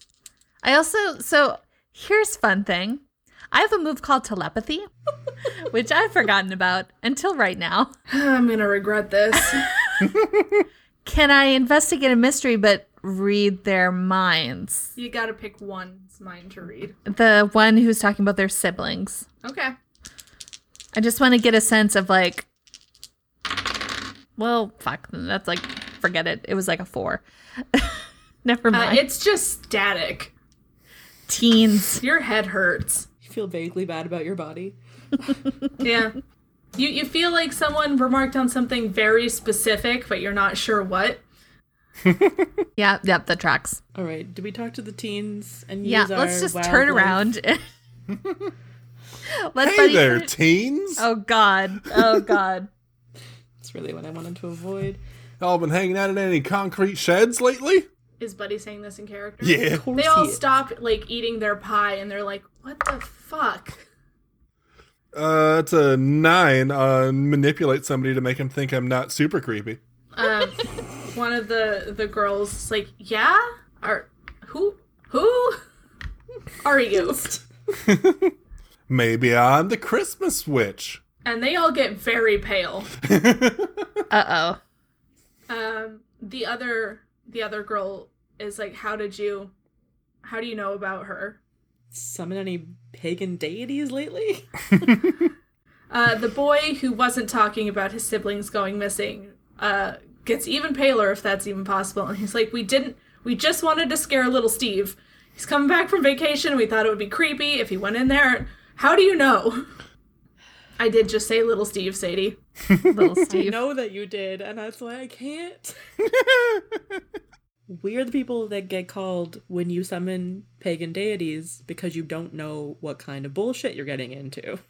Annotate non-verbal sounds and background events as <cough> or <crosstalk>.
I also so here's fun thing. I have a move <laughs> called telepathy, which I've forgotten about until right now. I'm gonna regret this. Can I investigate a mystery but read their minds? you gotta pick one's mind to read. The one who's talking about their siblings. Okay. Uh, I just want to get a sense of like, well, fuck, that's like, forget it. It was like a four. <laughs> Never Uh, mind. it's just static. Teens. Your head hurts. you feel vaguely bad about your body. Yeah. You you feel like someone remarked on something very specific, but you're not sure what. Yeah, yep, the tracks. All right, do we talk to the teens and Yeah, use our let's just wild turn <laughs> life? around. let's Hey buddy- there, teens. Oh God. Oh God. That's really what I wanted to avoid. Y'all been hanging out in any concrete sheds lately? Is Buddy saying this in character? Yeah. Of course They all he- stop like eating their pie and they're like, "What the fuck?" Uh, it's a nine on manipulate somebody to make them think I'm not super creepy. um, one of the the girls is like, "Yeah, are who who are you?" Maybe I'm the Christmas witch. And they all get very pale. Uh oh. Um, the other the other girl is like, "How did you? How do you know about her?" summon any pagan deities lately? <laughs> Uh, the boy who wasn't talking about his siblings going missing uh, gets even paler, if that's even possible. And he's like, "We didn't. We just wanted to scare little Steve. He's coming back from vacation. We thought it would be creepy if he went in there. How do you know?" I did just say little Steve, Sadie. <laughs> Little I Steve. know that you did, and that's why I <laughs> can't. we are the people that get called when you summon pagan deities because you don't know what kind of bullshit you're getting into.